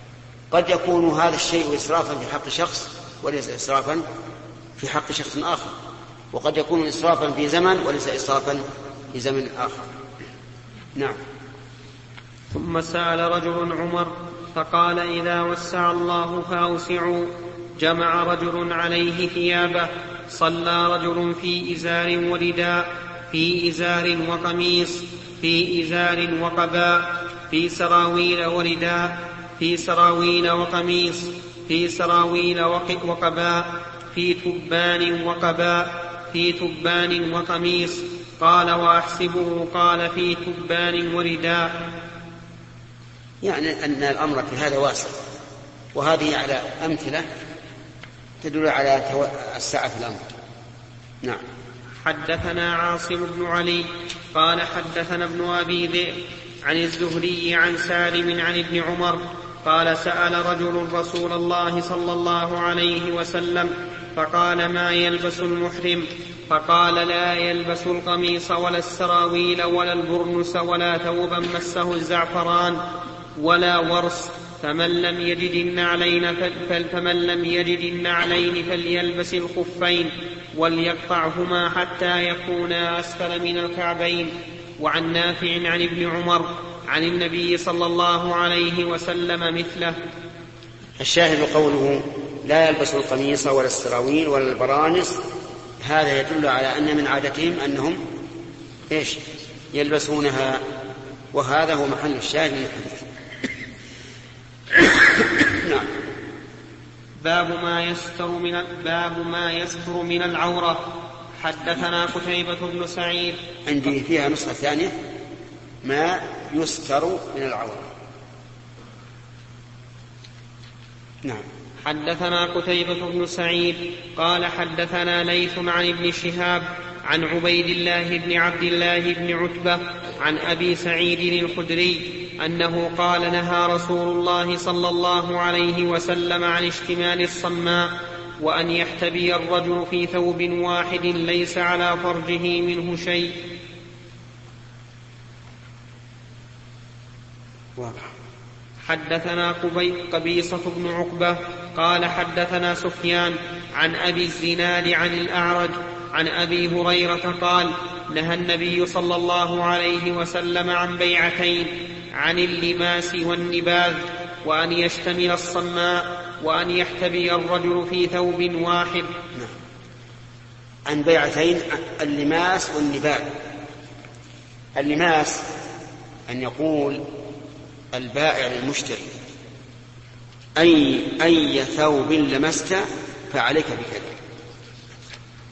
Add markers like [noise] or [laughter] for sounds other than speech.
قد يكون هذا الشيء إسرافا في حق شخص وليس إسرافا في حق شخص آخر. وقد يكون إسرافا في زمن وليس إسرافا في زمن آخر. نعم. ثم سأل رجل عمر فقال إذا وسع الله فأوسعوا. جمع رجل عليه ثيابه صلى رجل في إزار ورداء في إزار وقميص في إزار وقباء في سراويل ورداء في سراويل وقميص في سراويل وقباء في تبان وقباء في تبان وقميص. قال وأحسبه قال في تبان ورداء. يعني أن الأمر في هذا واسع وهذه على أمثلة تدل على السعة في الأمر. نعم. حدثنا عاصم بن علي قال حدثنا ابن أبي ذئب عن الزهري عن سالم عن ابن عمر قال سأل رجل رسول الله صلى الله عليه وسلم فقال ما يلبس المحرم؟ فقال لا يلبس القميص ولا السراويل ولا البرنس ولا ثوبا مسه الزعفران ولا ورس فمن لم يجد النعلين فمن لم يجد النعلين فليلبس الخفين وليقطعهما حتى يكونا أسفل من الكعبين. وعن نافع عن ابن عمر عن النبي صلى الله عليه وسلم مثله. الشاهد قوله لا يلبس القميص ولا السراويل ولا البرانس. هذا يدل على أن من عادتهم أنهم إيش؟ يلبسونها. وهذا هو محل الشاهد من الحديث. [coughs] نعم. باب ما يستر من باب ما يستر من العورة. حدثنا قتيبة بن سعيد. عندي فيها نسخة ثانية. ما يستر من العورة. نعم. حدثنا قتيبة بن سعيد. قال حدثنا ليث عن ابن شهاب عن عبيد الله بن عبد الله بن عتبة عن أبي سعيد الخدري أنه قال نهى رسول الله صلى الله عليه وسلم عن اشتمال الصماء وأن يحتبي الرجل في ثوب واحد ليس على فرجه منه شيء. حدثنا قبيصة بن عقبة قال حدثنا سفيان عن أبي الزناد عن الأعرج عن أبي هريرة قال نهى النبي صلى الله عليه وسلم عن بيعتين عن اللماس والنباذ وأن يشتمل الصماء وأن يحتبي الرجل في ثوب واحد. نعم. عن بيعتين اللماس والنباذ. اللماس أن يقول البائع للمشتري أي أي ثوب لمست فعليك بكذا.